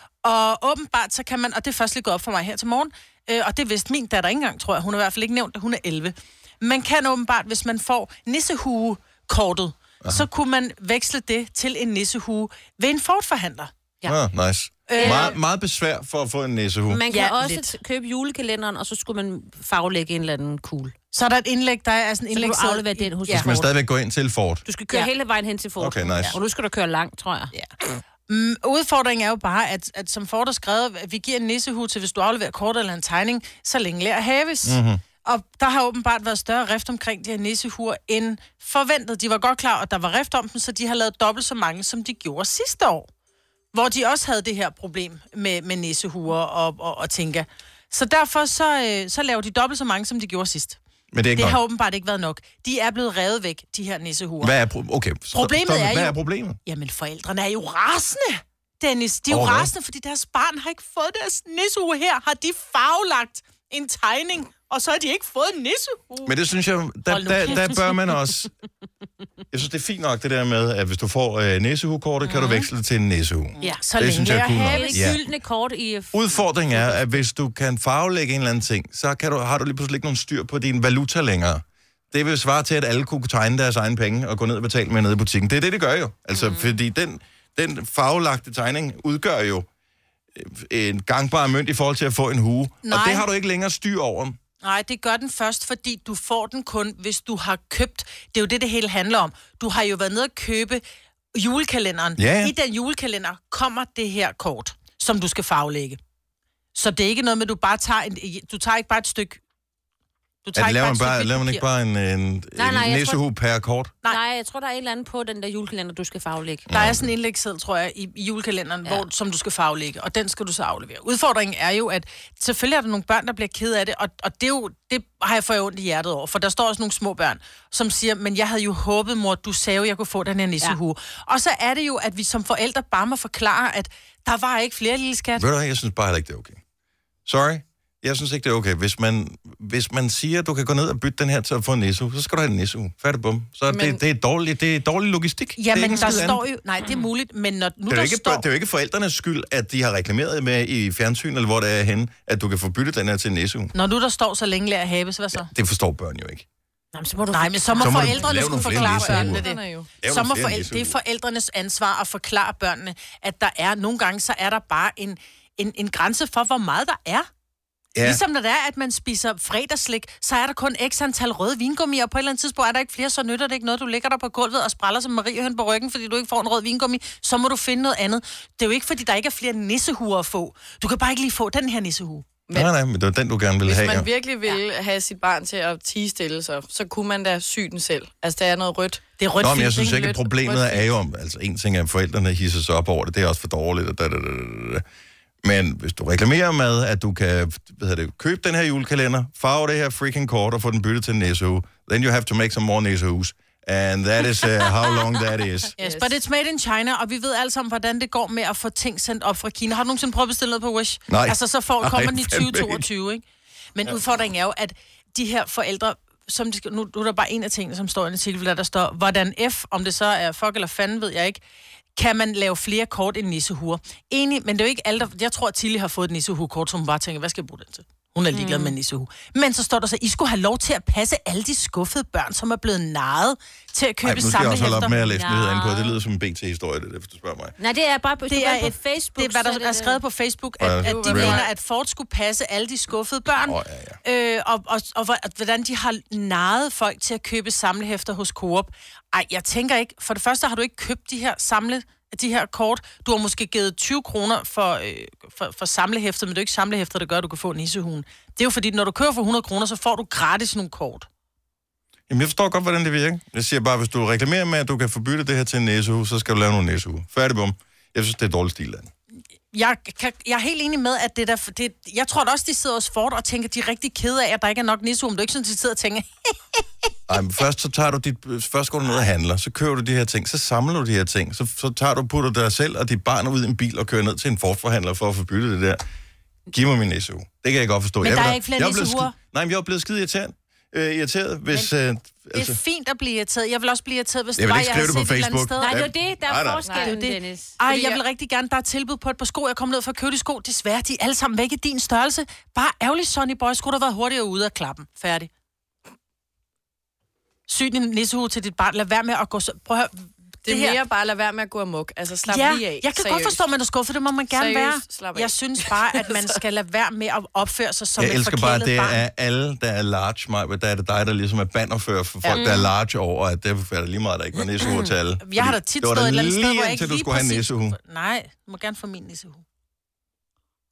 Og åbenbart, så kan man, og det er først lige gået op for mig her til morgen, øh, og det vidste min datter ikke engang, tror jeg. Hun er i hvert fald ikke nævnt, at hun er 11. Man kan åbenbart, hvis man får nissehue-kortet, så kunne man veksle det til en nissehue ved en fortforhandler. Ja. Ah, nice. Øh. Meget, meget besvær for at få en næsehue. Man kan Ja, ja, også lidt. lidt. købe julekalenderen, og så skulle man faglægge en eller anden kugle. Så Så er der et indlæg, der er sådan en kan indlæg, du aflevere den hos Ja. ja. Skal man stadigvæk gå ind til Ford? Du skal køre Ja. ja. hele vejen hen til Fort. Okay, nice. Og nu skal du køre langt, tror jeg. Ja. Mm, Udfordringen er jo bare, at, at som Ford har skrevet, at vi giver en nissehue til, hvis du afleverer kort eller en tegning, så længe lærer haves. Mm-hmm. Og der har åbenbart været større rift omkring de her nissehuer end forventet. De var godt klar, at der var rift om dem, så de har lavet dobbelt så mange, som de gjorde sidste år. Hvor de også havde det her problem med, med nissehuer og, og, og tænker. Så derfor så, øh, så laver de dobbelt så mange, som de gjorde sidst. Men det er ikke Det har godt. åbenbart ikke været nok. De er blevet revet væk, de her nissehuer. Hvad er pro- okay, stop- Problemet stop med, er Hvad jo- er problemet? Jamen, forældrene er jo rasende, Dennis. De er jo Over hvad? rasende, fordi deres barn har ikke fået deres nissehue her. Har de farvelagt en tegning, og så har de ikke fået en nissehue. Men det synes jeg, der, Hold nu der, kæft. der bør man også... Jeg synes, det er fint nok det der med, at hvis du får øh, næsehukortet, kan du Mm. veksle det til en næsehue. Ja. Så det længe synes jeg er jeg cool nok. Det har er det Ja. gyldne kort i... Udfordringen er, at hvis du kan farvelægge en eller anden ting, så kan du, har du lige pludselig ikke nogen styr på din valuta længere. Det vil svare til, at alle kunne tegne deres egne penge og gå ned og betale med nede i butikken. Det er det, det gør jo. Altså, Mhm. mm. fordi den, den farvelagte tegning udgør jo øh, en gangbar mønt i forhold til at få en hue. Nej. Og Nej. det har du ikke længere styr over. Nej, det gør den først, fordi du får den kun, hvis du har købt. Det er jo det, det hele handler om. Du har jo været nede og købe julekalenderen. Ja, ja. I den julekalender kommer det her kort, som du skal farvelægge. Så det er ikke noget med, at du bare tager, en, du tager ikke bare et stykke... Du At laver, man stykke bare, hvidt laver man ikke papir. bare en, en, Nej, nej, en jeg næsehue per kort? Nej. Nej, jeg tror, der er et eller andet på den der julekalender, du skal faglægge. Der er sådan en indlægsseddel, tror jeg, i, i julekalenderen, ja. hvor, som du skal faglægge, og den skal du så aflevere. Udfordringen er jo, at selvfølgelig er der nogle børn, der bliver ked af det, og, og det, er jo, det har jeg fået ondt i hjertet over, for der står også nogle små børn, som siger, men jeg havde jo håbet, mor, du sagde jo, jeg kunne få den her nissehue. Ja. Og så er det jo, at vi som forældre bare må forklare, at der var ikke flere lille skat. Ved du hvad, jeg synes bare heller ikke, det er okay. Sorry. Jeg synes ikke, det er okay. Hvis man, hvis man siger, at du kan gå ned og bytte den her til at få en nissehue, så skal du have en nissehue. Færdig bum. Så Men... det, det, er dårlig, det er dårlig logistik. det er Jamen, ikke en der skid andet. står jo... Nej, det er muligt, men når nu Det er, der jo ikke, står... det er jo ikke forældrenes skyld, at de har reklameret med i fjernsyn, eller hvor det er henne, at du kan få byttet den her til en nissehue. Når nu der står så længe lærer have, så hvad så? Det forstår børn jo ikke. Jamen, så må du... Nej, men så må, Så må du forældrene lave nogle skulle flere forklare nissehuer. børnene det. Forældrene jo. Lave Så nogle må flere forældre, det er nissehuer. forældrenes ansvar at forklare børnene, at der er nogle gange, så er der bare en, en, en grænse for, hvor meget der er. Ja. Ligesom når det er, at man spiser fredagslik, så er der kun x antal røde vingummier, og på et eller andet tidspunkt er der ikke flere, så nytter det ikke noget. Du ligger der på gulvet og spræller som Marie Høn på ryggen, fordi du ikke får en rød vingummi, så må du finde noget andet. Det er jo ikke, fordi der ikke er flere nissehuer at få. Du kan bare ikke lige få den her nissehue. Nej, nej, men det var den, du gerne ville Hvis have. man jo. virkelig ville have sit barn til at tige stille sig, så kunne man da sy den selv. Altså, der er noget rødt. Det er rødt Nå, men jeg fint, synes ikke? ikke, at Lidt problemet rødt er jo, om- altså en ting er, at forældrene hisser sig op over det, det er også for dårligt, og da, da, da, da, da. men hvis du reklamerer med, at du kan hvad hedder det, købe den her julekalender, farve det her freaking kort og få den byttet til en næsehue, then you have to make some more næsehues. And that is uh, how long that is. Yes, Yes. but it's made in China, og vi ved alle sammen, hvordan det går med at få ting sendt op fra Kina. Har du nogensinde prøvet at bestille noget på Wish? Nej. Altså, så får, kommer Nej, den i fandme ikke. 2022, ikke? Men udfordringen er jo, at de her forældre, som de, skal- nu, nu er der bare en af tingene, som står i en artikel, der, der står, hvordan F, om det så er fuck eller fanden, ved jeg ikke, kan man lave flere kort end nissehuer. Enig, men det er jo ikke alle, der, jeg tror, at Tilly har fået et nissehue-kort, så hun bare tænker, hvad skal jeg bruge den til? Hun er ligeglad mm. med en nissehue. Men så står der så, I skulle have lov til at passe alle de skuffede børn, som er blevet narret til at købe Ej, nu skal jeg også holde op samlehæfter." med at læse nyheder ind på. Ja. Det lyder som en BT-historie, det der, hvis du spørger mig. Nej, det er bare... Hvis det du Det er er, på et, Facebook, det er, hvad så der er, skrevet på Facebook, at, Ja, at det de var- mener, at Ford skulle passe alle de skuffede børn, Åh, oh, ja, ja, ja. Øh, og, og, og hvor- at hvordan de har naret folk til at købe samlehæfter hos Coop. Ej, jeg tænker ikke, for det første har du ikke købt de her samle de her kort. Du har måske givet 20 kroner for, øh, for, for samlehæftet, men det er jo ikke samlehæftet, der gør, at du kan få en nissehuen. Det er jo fordi, når du kører for 100 kroner, så får du gratis nogle kort. Jamen, jeg forstår godt, hvordan det virker. Jeg siger bare, hvis du reklamerer med, at du kan få byttet det her til en næsehue, så skal du lave nogle næsehue. Færdig bum. Jeg synes, det er dårlig stil, Dan. jeg, kan, jeg er helt enig med, at det der... Det, jeg tror da også, de sidder hos Ford og tænker, de er rigtig kede af, at der ikke er nok nissehue. Men det er ikke sådan, de sidder og tænker, Ej, men først så tager du dit, først går du ned og handler, så køber du de her ting, så samler du de her ting, så, så tager du, putter dig selv og dit barn ud i en bil og kører ned til en forforhandler for at få byttet det der. Giv mig min SU. Det kan jeg godt forstå. Men jeg der vil er da- ikke flere jeg er blevet nissehuer. skide- Nej, men jeg er blevet skide irriteret. Øh, irriteret hvis, øh, det altså, er fint at blive irriteret. Jeg vil også blive irriteret, hvis Jeg det vil var, ikke jeg havde skrive det set på et eller andet Facebook. sted. Nej, det er jo Ja. det, der Nej, er nej. forskellen, Det er jo det. Dennis. Ej, Fordi jeg vil jeg- rigtig gerne. Der er tilbud på et par sko. Jeg kom ned for at købe de sko. Desværre, de er alle sammen væk i din størrelse. Bare ærgerlig, Sonny Boy. Skulle du have været hurtigere ude af klappen. Færdig. Syg din nissehue til dit barn. Lad være med at gå så... Prøv at høre. Det, Det det er her- mere bare at lade være med at gå amok. Altså, slap ja, lige af. jeg kan godt Seriøst. forstå, at man er skuffet, det må man gerne Seriøst, være. slap af. Jeg synes bare, at man skal lade være med at opføre sig som jeg et elsker bare, at forkælet det barn. er alle, der er large, Maja, men der er det dig, der ligesom er bannerfører for folk, ja. der er large over, at det er der lige meget, der ikke var nissehue til alle. Mm. Jeg har da Fordi tit det var stået et eller andet lige sted, hvor jeg indtil ikke du lige skulle have en præcis- nissehue. Nej, du må gerne få min nissehue.